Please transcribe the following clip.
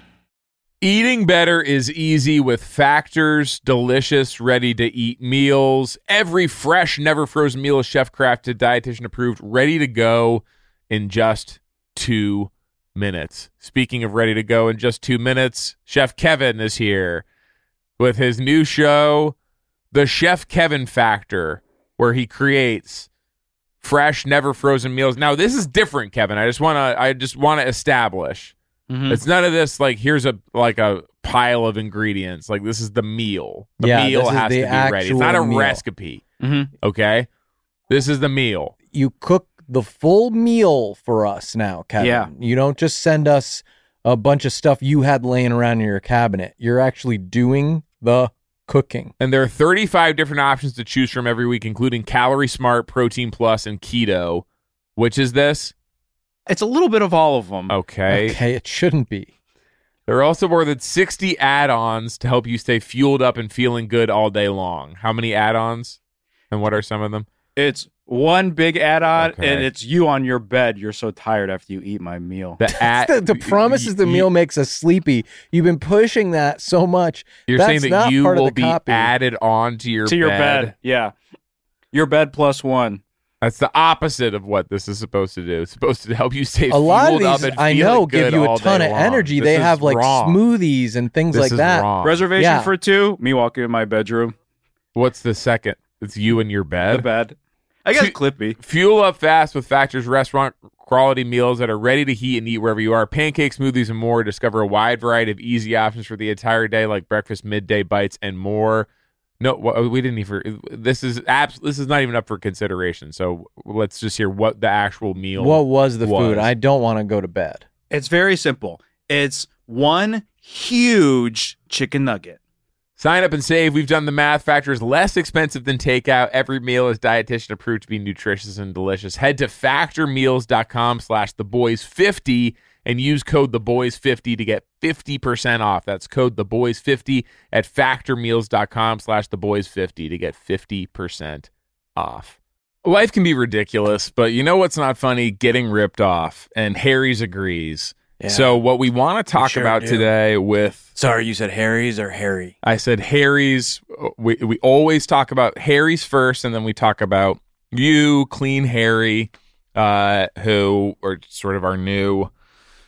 Eating better is easy with factors, delicious, ready to eat meals. Every fresh, never frozen meal is chef crafted, dietitian approved, ready to go in just two minutes. Speaking of ready to go in just two minutes, Chef Kevin is here with his new show, The Chef Kevin Factor, where he creates fresh, never frozen meals. Now, this is different, Kevin. I just want to I just want to establish it's none of this like here's a like a pile of ingredients. Like this is the meal. The Yeah, meal this is has the to be ready. It's not a actual meal. recipe. Okay. This is the meal. You cook the full meal for us now, Kevin. Yeah. You don't just send us a bunch of stuff you had laying around in your cabinet. You're actually doing the cooking. And there are 35 different options to choose from every week, including Calorie Smart, Protein Plus, and Keto. Which is this? It's a little bit of all of them. Okay. Okay, it shouldn't be. There are also more than 60 add ons to help you stay fueled up and feeling good all day long. How many add ons? And what are some of them? It's one big add-on, Okay. and it's you on your bed. You're so tired after you eat my meal. The at, the, the promise is the you- meal makes us sleepy. You've been pushing that so much. You're That's saying that not you part of will the be copy. added on to your to your bed. Yeah, your bed plus one. That's the opposite of what this is supposed to do. It's supposed to help you stay a lot of fueled up these and I feeling know good give you all a day ton of long. energy. This they is have like wrong. smoothies and things This like is that. wrong. Reservation Yeah. for two. Me walking in my bedroom. What's the second? It's you and your bed. The bed. I guess Two- Clippy. Fuel up fast with Factor's restaurant quality meals that are ready to heat and eat wherever you are. Pancakes, smoothies, and more. Discover a wide variety of easy options for the entire day, like breakfast, midday bites, and more. No, wha- uh, we didn't even. This is abs- This is not even up for consideration. So let's just hear what the actual meal. What was the was. food? I don't want to go to bed. It's very simple. It's one huge chicken nugget. Sign up and save. We've done the math. Factor is less expensive than takeout. Every meal is dietitian approved to be nutritious and delicious. Head to factormeals.com slash the boys 50 and use code the boys 50 to get 50% off. That's code the boys 50 at factormeals.com slash the boys 50 to get 50% off. Life can be ridiculous, but you know what's not funny? Getting ripped off. And Harry's agrees. So what we want to talk sure about do. today with Sorry, you said Harry's or Harry? I said Harry's. uh, We we always talk about Harry's first, and then we talk about you, Clean Harry, uh, who are sort of our new